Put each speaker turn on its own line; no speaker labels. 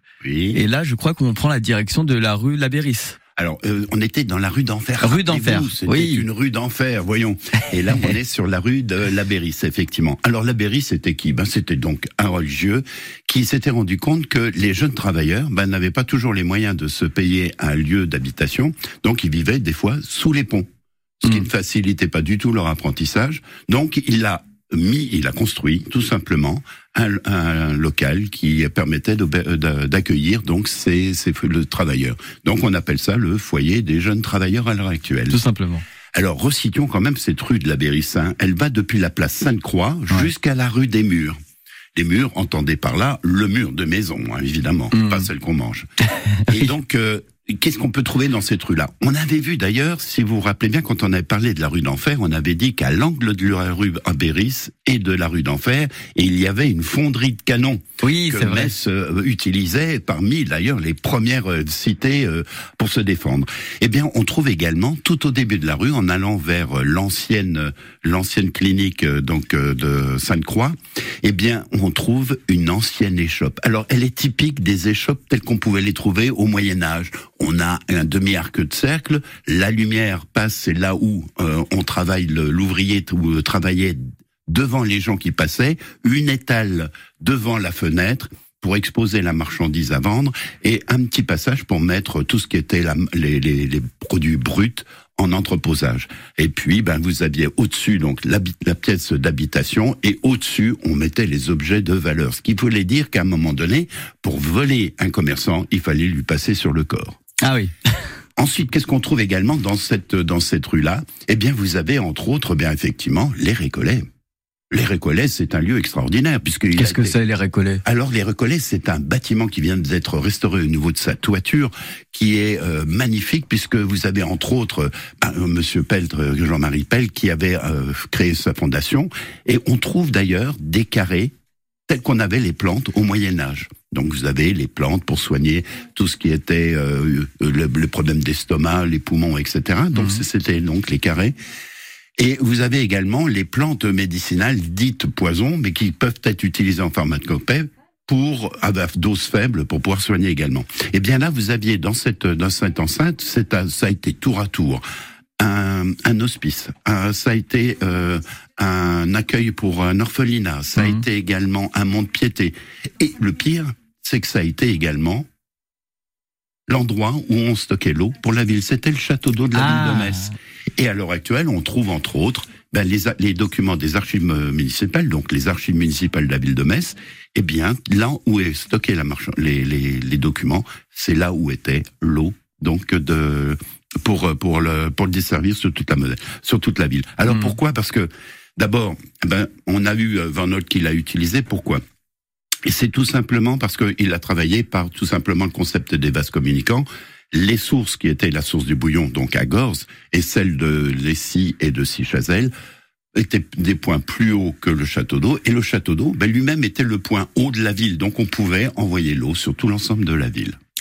Oui.
Et là, je crois qu'on prend la direction de la rue Labéris.
Alors, euh, on était dans la rue d'Enfer.
Rue d'Enfer,
C'était
oui.
une rue d'Enfer, voyons. Et là, on est sur la rue de Labéris, effectivement. Alors, Labéris, c'était qui? Ben, c'était donc un religieux qui s'était rendu compte que les jeunes travailleurs ben, n'avaient pas toujours les moyens de se payer un lieu d'habitation, donc ils vivaient des fois sous les ponts, ce qui
Mm.
ne facilitait pas du tout leur apprentissage. Donc, il a mis, il a construit tout simplement un, un local qui permettait de- d'accueillir donc ces, ces le travailleurs. Donc on appelle ça le foyer des jeunes travailleurs à l'heure actuelle.
Tout simplement.
Alors resituons quand même cette rue de la Bérissin. Elle va depuis la place Sainte-Croix jusqu'à la rue des Murs. Les murs, entendez par là le mur de maison, hein, évidemment,
Mm.
pas celle qu'on mange. Et donc, euh, qu'est-ce qu'on peut trouver dans cette rue-là On avait vu d'ailleurs, si vous vous rappelez bien, quand on avait parlé de la rue d'Enfer, on avait dit qu'à l'angle de la rue Béris et de la rue d'Enfer, il y avait une fonderie de canons
Oui,
que
c'est vrai.
Metz euh, utilisait parmi d'ailleurs les premières euh, cités euh, pour se défendre. Eh bien, on trouve également tout au début de la rue, en allant vers l'ancienne l'ancienne clinique donc de Sainte-Croix, eh bien, on trouve une ancienne échoppe. Alors, elle est typique des échoppes telles qu'on pouvait les trouver au Moyen Âge. On a un demi-arc de cercle, la lumière passe, c'est là où euh, on travaille le- l'ouvrier ou euh, travaillait devant les gens qui passaient, une étale devant la fenêtre pour exposer la marchandise à vendre et un petit passage pour mettre tout ce qui était la- les, les- les produits bruts en entreposage. Et puis, ben, vous aviez au-dessus donc la pièce d'habitation et au-dessus, on mettait les objets de valeur. Ce qui voulait dire qu'à un moment donné, pour voler un commerçant, il fallait lui passer sur le corps.
Ah oui.
Ensuite, qu'est-ce qu'on trouve également dans cette dans cette rue-là? Eh bien, vous avez entre autres, bien effectivement, les Récollets. Les Récollets, c'est un lieu extraordinaire puisque
Qu'est-ce que c'est les récollets?
Alors les Récollets, c'est un bâtiment qui vient d'être restauré au niveau de sa toiture, qui est euh, magnifique puisque vous avez entre autres euh, Monsieur Peltre, euh, Jean-Marie Pell, qui avait euh, créé sa fondation, et on trouve d'ailleurs des carrés tels qu'on avait les plantes au Moyen Âge. Donc vous avez les plantes pour soigner tout ce qui était euh, le, le problème d'estomac, les poumons, etc. Donc
Mhm.
c'était donc les carrés. Et vous avez également les plantes médicinales dites poison, mais qui peuvent être utilisées en pharmacopée pour à dose faible pour pouvoir soigner également. Et bien là, vous aviez dans cette dans cette enceinte, ça a été tour à tour un, un hospice, un- ça a été euh, un accueil pour un orphelinat, ça a
Mhm.
été également un mont de piété. Et le pire, c'est que ça a été également l'endroit où on stockait l'eau pour la ville. C'était le château d'eau de la ville
Ah.
de Metz. Et à l'heure actuelle, on trouve entre autres ben, les, documents des archives euh, municipales, donc les archives municipales de la ville de Metz. Eh bien, là où est stocké la les, les, les documents, c'est là où était l'eau, donc de pour euh, pour le pour le desservir sur toute la sur toute la ville. Alors
Mhm.
pourquoi? Parce que d'abord, ben on a eu euh, Van Holt qui l'a utilisé. Pourquoi? Et c'est tout simplement parce qu'il a travaillé par tout simplement le concept des vases communicants. Les sources qui étaient la source du bouillon, donc à Gorze, et celle de Lessy et de Sichazel, étaient des points plus hauts que le château d'eau. Et le château d'eau, ben, lui-même était le point haut de la ville. Donc on pouvait envoyer l'eau sur tout l'ensemble de la ville.